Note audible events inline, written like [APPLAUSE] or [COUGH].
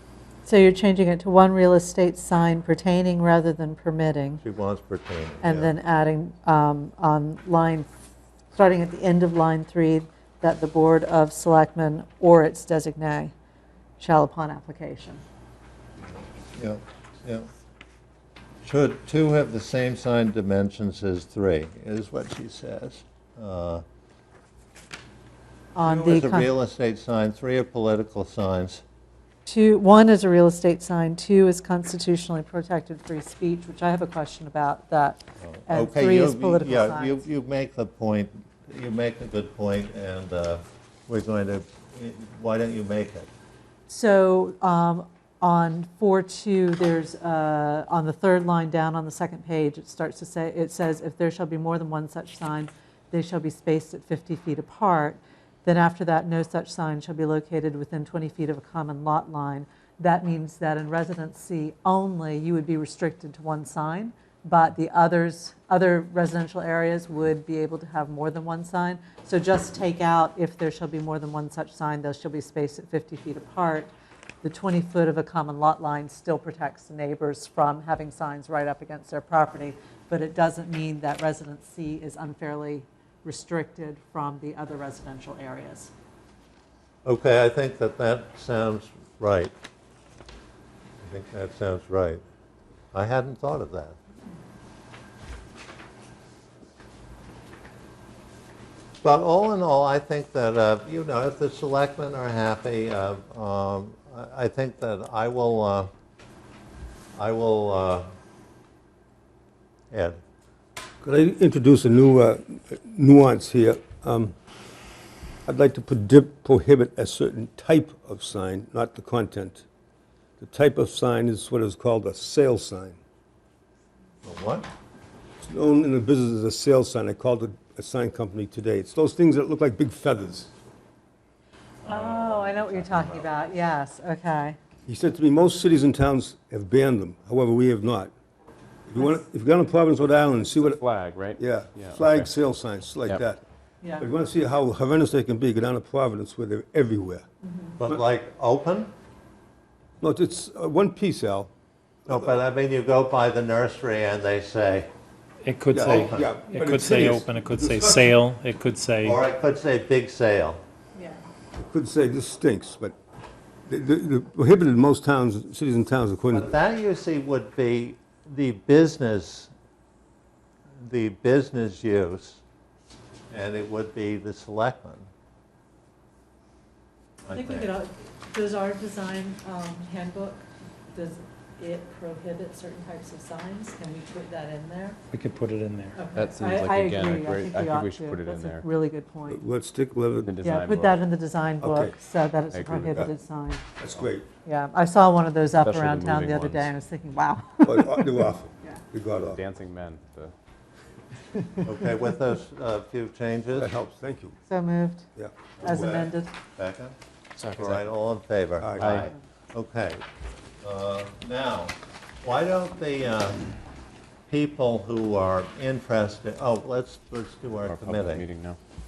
So you're changing it to one real estate sign pertaining rather than permitting, She wants pertaining. and yeah. then adding um, on line, starting at the end of line three, that the Board of Selectmen or its designee shall upon application. Yeah, yeah. Should two have the same sign dimensions as three, is what she says. Uh, On Two the, is a con- real estate sign, three are political signs. two, one is a real estate sign, two is constitutionally protected free speech, which I have a question about that, and Oh, Okay, three you- is political Yeah, you, signs. you make the point, you make a good point, and uh, we're going to, why don't you make it? So um, on 4.2, there's, uh, on the third line down on the second page, it starts to say, it says, "If there shall be more than one such sign, they shall be spaced at 50 feet apart." Then after that, "No such sign shall be located within 20 feet of a common lot line." That means that in residency only, you would be restricted to one sign, but the others, other residential areas would be able to have more than one sign. So just take out, "If there shall be more than one such sign, those shall be spaced at 50 feet apart." the 20-foot of a common lot line still protects the neighbors from having signs right up against their property, but it doesn't mean that residence C is unfairly restricted from the other residential areas. Okay, I think that that sounds right. I think that sounds right. I hadn't thought of that. But all in all, I think that, uh, you know, if the selectmen are happy, uh, um, I I think that I will, uh, I will, uh, Ed, Could I introduce a new uh, nuance here? Um, I'd like to prodi- prohibit a certain type of sign, not the content. The type of sign is what is called a sale sign. what? It's known in the business as a sale sign. I called it a sign company today. It's those things that look like big feathers. Oh, I know what you're talking about, yes, okay. He said to me, most cities and towns have banned them. However, we have not. If you want, if you go to Providence, Rhode Island, see what, flag, right? yeah, Yeah, flag okay. sale signs like Yep. that. Yeah. If you want to see how horrendous they can be, go down to Providence where they're everywhere. But like, open? No, it's- it's uh, one piece, Al. No, but I mean, you go by the nursery and they say, It could Yeah, say, open. Yeah, but it it could say is- open, it could it's say disgusting. sale, it could say, Or it could say big sale. Could say this stinks, but the- the- the prohibited in most towns, cities and towns according But to, that you see would be the business, the business use, and it would be the selectmen. I think. does our design um, handbook, does it prohibit certain types of signs? Can we put that in there? we could put it in there. That seems like, again, a great- I think we should put it in there. That's a really good point. let's stick, let The it- Yeah, design put book. that in the design book, Okay. so that it's I a agree with that. prohibited sign. that's great. Yeah, I saw one of those up Especially the around town the moving other day, ones. and I was thinking, wow. [LAUGHS] But uh, they're awful. Yeah. They got off. Dancing men, the Okay, with those uh, few changes. That helps, thank you, So moved, yeah. as uh, amended. Second? All right, all in favor? Aye. Aye. Okay. Uh, Now, why don't the uh, people who are interested, oh, let's, let's do our our public committee. meeting now.